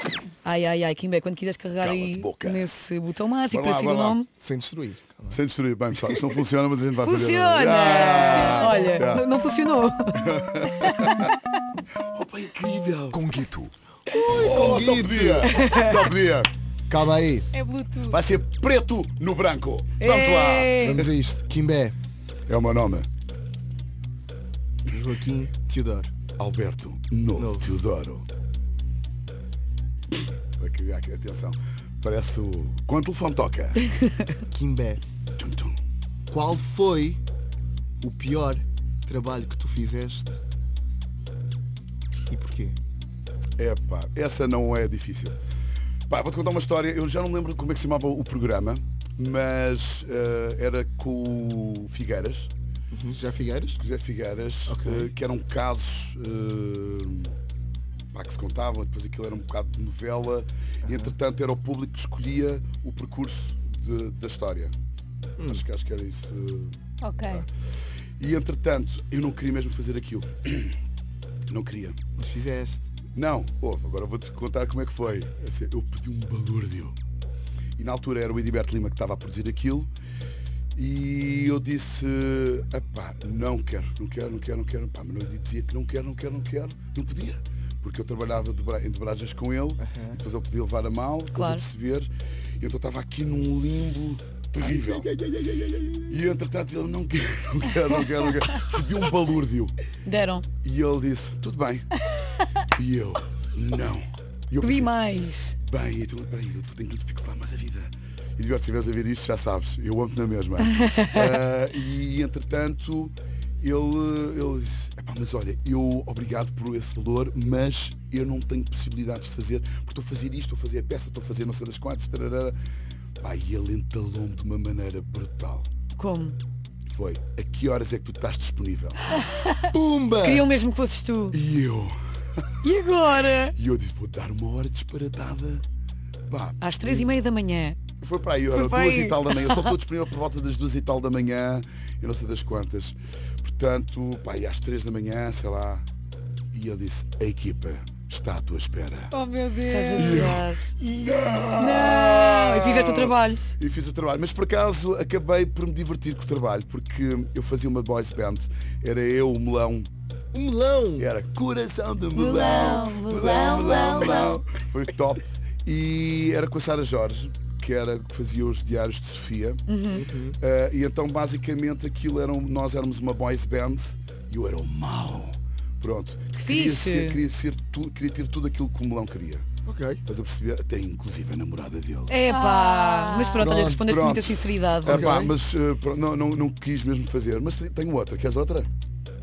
Ai, ai, ai, Kimber, quando quiseres carregar Cala-te, aí boca. nesse botão mágico Vai lá, para seguir o vai lá. nome. Sem destruir. calma. Sem destruir. Bem, pessoal, isso não funciona, mas a gente vai Funciona! fazer. Ah! Olha, Yeah. não- não funcionou. Opa, incrível! Conguito. Oh, só podia! Só podia! Calma aí. É Bluetooth. Vai ser preto no branco! Vamos lá! Ei. Vamos a isto. Kimbé, É o meu nome. Joaquim Teodoro. Alberto Novo, Teodoro. Aqui, aqui, atenção. Parece o. Quando o telefone toca. Kimbé, Tum, tum. qual foi o pior trabalho que tu fizeste e porquê? Epá, essa não é difícil. Pá, vou-te contar uma história. Eu já não me lembro como é que se chamava o programa, mas eh, era com o Figueiras, Uhum, Já Figueiras? José Figueiras, Ok. eh, que eram casos eh, pá, que se contavam, depois aquilo era um bocado de novela, e entretanto era o público que escolhia o percurso de- da história. Acho, que, acho que era isso. eh, Ok. E entretanto, eu não queria mesmo fazer aquilo. Não queria. Mas fizeste. Não, ouve, agora vou-te contar como é que foi. É assim, eu pedi um balúrdio. E na altura era o Ediberto Lima que estava a produzir aquilo. E eu disse, "Epá, não quero, não quero, não quero, não quero. Pá, mas ele dizia que não quero, não quero, não quero. Não podia. Porque eu trabalhava de bra- em dobragens com ele, e depois eu podia levar a mal, depois Claro. eu perceber. E então estava aqui num limbo terrível. E entretanto ele, não quero, não quero, não quero, não quero. Pedi um balúrdio. Deram. E ele disse, tudo bem. E eu, não. E eu pensei, Pedi mais. bem, então peraí, eu tenho que lhe dificultar mais a vida. E Eduardo, se estiveres a ver isto, já sabes, eu amo-te na mesma. Ah, e entretanto, ele, ele disse, "Epá, mas olha, eu obrigado por esse valor, mas eu não tenho possibilidades de fazer, porque estou a fazer isto, estou a fazer a peça, estou a fazer não sei das quantas, tararara. Pá, e ele entalou-me de uma maneira brutal. Como? Foi, a que horas é que tu estás disponível? Pumba! Queriam mesmo que fosses tu. E eu, E agora? E eu disse, vou dar uma hora disparatada. Pá, Às três e meia da manhã. foi para aí, era para duas aí. e tal da manhã. Eu só estou disponível por volta das duas e tal da manhã, eu não sei das quantas. Portanto, pá, e às três da manhã, sei lá. E ele disse, a equipa está à tua espera. Oh meu Estás a Deus. gozar. Ah, Não! E fizeste o trabalho. E fiz o trabalho, mas por acaso acabei por me divertir com o trabalho, porque eu fazia uma boys band, era eu, o melão, O melão! Era coração de melão, melão, melão, melão. Foi top. E era com a Sara Jorge, que era que fazia os diários de Sofia. Uhum. Eh, e então basicamente aquilo eram, nós éramos uma boys band e eu era o mau. Pronto. Que queria fixe. ser, queria ser tudo, queria ter tudo aquilo que o melão queria. Ok. Estás a perceber? Até inclusive a namorada dele. É Epá, Ah. mas pronto, olha, Pronto, respondeste com muita pronto. sinceridade. Ah, pá, Ok. mas eh, pronto, não, não, não quis mesmo fazer. Mas te- tenho outra. Queres outra?